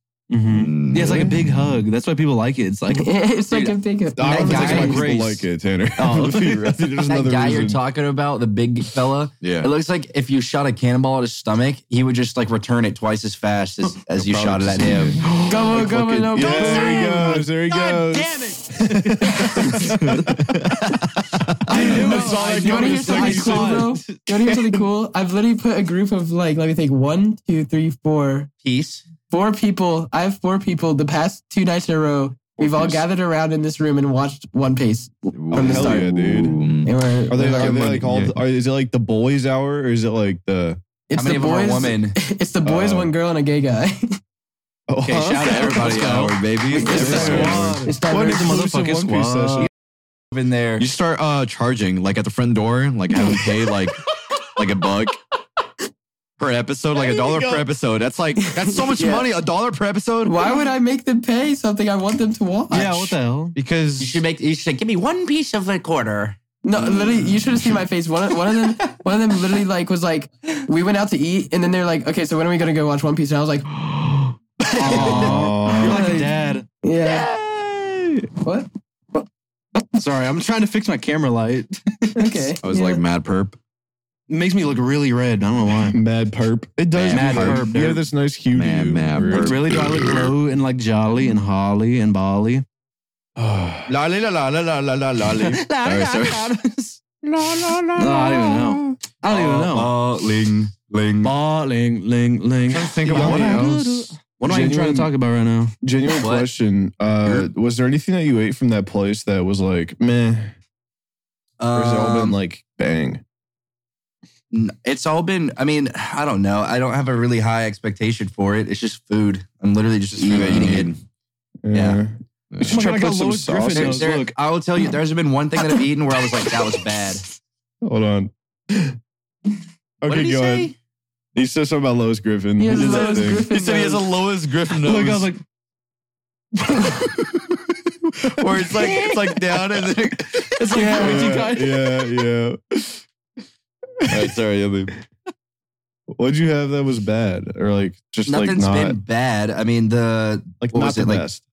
Mm-hmm. Mhm. yeah, it's like a big hug. That's why people like it. It's like, it's like Dude, a big. I don't That think guy- my people Grace. like it, Tanner. Oh. There's That another guy reason. you're talking about, the big fella, it Yeah. looks like if you shot a cannonball at his stomach, he would just like return it twice as fast as, as you shot it at him. Go on, go on, no, yeah, there he go on. goes. There he goes. I know. I saw that You want to coming hear as something soon as you cool, said it. though? You want to hear something cool? I've literally put a group of like, let me think, one, two, three, four, Peace. four people. I have four people the past two nights in a row We've all gathered around in this room and watched One Piece. Oh, the hell start. yeah, dude. Ooh. And we're, Are they, we're like, like, are they like all? Yeah. Are, is it like the boys' hour or is it like the? it's How many the of them boys. are women? It's the boys, Oh. one girl, and a gay guy. Oh, Okay, shout out everybody, Howard, baby. It's the Everybody. squad. It's What diverse. is the motherfucking squad? Up in there. You start uh charging like at the front door, like have them pay like like a buck per episode, like a dollar per episode. That's like that's so much Yeah. money, a dollar per episode. Why would I make them pay something I want them to watch? Yeah, what the hell? Because You should make. You should give me one piece of the quarter. No, literally, you should have seen my face. One of, one of them, one of them literally like was like, we went out to eat, and then they're like, okay, so when are we gonna go watch One Piece? And I was like, You're Oh, like a dad. yeah, what? Sorry, I'm trying to fix my camera light. Okay. I was yeah. like mad perp. It makes me look really red. I don't know why. mad perp. It does. Mad Mad perp, perp. You dude. have this nice hue. to Mad- you, mad Rick. perp. Really? Do I look low and like jolly and holly and bally? Ah. La la la la la la la la. Sorry, sorry. No, I don't even know. I don't even know. Oh, ling, ling. Balling, ling, ling. Think about about what it. else? What am I even trying to Genuine- talk about right now? Genuine What? question. Uh, was there anything that you ate from that place that was like meh, or has it all been Um, like bang? n- it's all been. I mean, I don't know. I don't have a really high expectation for it. It's just food. I'm literally just Eat what you eating it. need. Yeah. You should Oh my try God, I to got put some Lois Griffin sauce. There- knows, there- look. I will tell you, there's been one thing that I've eaten where I was like, that was bad. Hold on. Okay, what did he go say? ahead. He said something about Lois Griffin. He has He did that Lois thing. Griffin He said he has a nose. lowest Griffin nose. Look, I was like, where it's like it's like down and then it's like Yeah. pointy yeah, kind. yeah, yeah. All right, sorry, I leave. What'd you have that was bad, or like just Nothing's like not been bad. I mean, the like what not was the it, like- best?